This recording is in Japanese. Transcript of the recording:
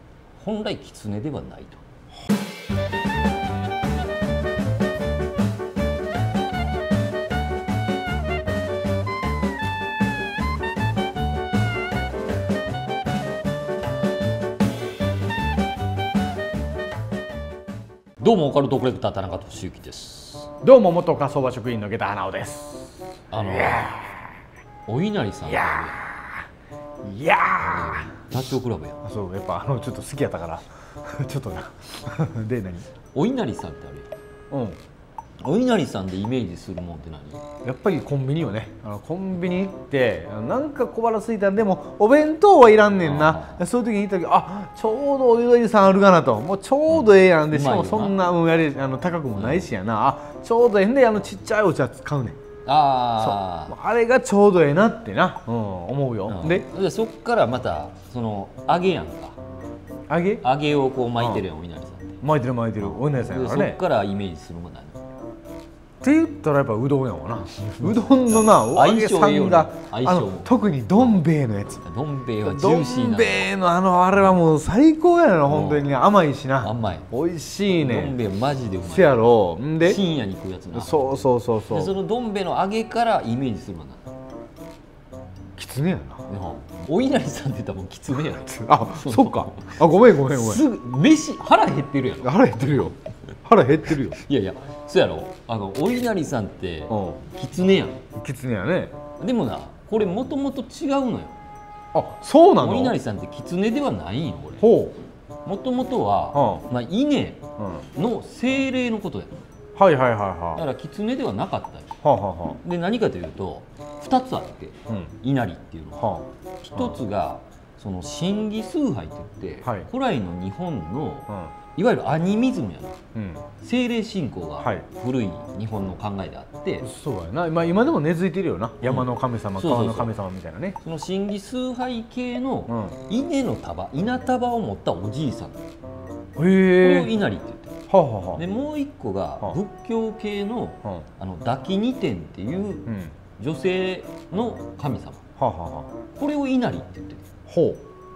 本来狐ではないと。どうもオカルトコレクター田中俊之です。どうも元火葬場職員の下駄花尾です。あのお稲荷さん。いやー。いやダチョウ倶楽部や。そうやっぱあのちょっと好きやったから。ちょっとな。で何？お稲荷さんってあれうん。お稲荷さんでイメージするもんって何？やっぱりコンビニよね。あのコンビニ行ってなんか小腹空いたんでもお弁当はいらんねんな。あそういう時に行った時あちょうどお湯さんあるかなと。もうちょうどええやん。で、うん。しかもそんなうんやれあの高くもないしやな、あちょうどええんであのちっちゃいお茶使うねんあそう。あれがちょうどええなってな、うん、思うよ、あ、ででそっからまたその揚げやんか。揚げ？揚げをこう巻いてるやんお稲荷さん巻いてる巻いてる。お稲荷さんやからね。からイメージするもん何って言ったらやっぱうどんやわな。うどんのなお揚げさんがあの特にどん兵衛のやつ。どん兵衛はジどんューシーな兵衛のあのあれはもう最高やな本当に。ね甘いしな。甘い。美味しいどんね兵衛マジでうまい。せやろ。んで深夜に食うやつな。そうそうそうそでそうのどん兵衛の揚げからイメージするもんな。きつねやな。でもお稲荷さんって言ったらもうきつねやろ。あそっか。あごめんごめんごめん。すぐ飯腹減ってるやろ。腹減ってるよ腹減ってるよ。いやいやそうやろ。あのお稲荷さんってうきつねやん。んきつねやね。でもなこれもともと違うのよ。あそうなお稲の荷さんってきつねではないんよこれ。ほもともとは、うまあ、稲う、うん、の精霊のことや。はいはいはいだはからきつねではなかったよ。はははで何かというと2つあってうん。稲荷っていうのはは1つがその真偽崇拝って言って、はい。古来の日本のあいわゆるアニミズムやなうん。うん精霊信仰がはい。古い日本の考えであって、そうやな、まあ、今でも根付いてるよな。山の神様、そうそうそう。川の神様みたいなね。その真偽崇拝系のうん。稲の束稲束を持ったおじいさん。こへれをえ稲荷って言ってはあ、はあはるでもう一個がはあ。仏教系のあはあの抱き二天っていううん。うん女性の神様。はあ、はあはあ、これを稲荷って言ってる。ほ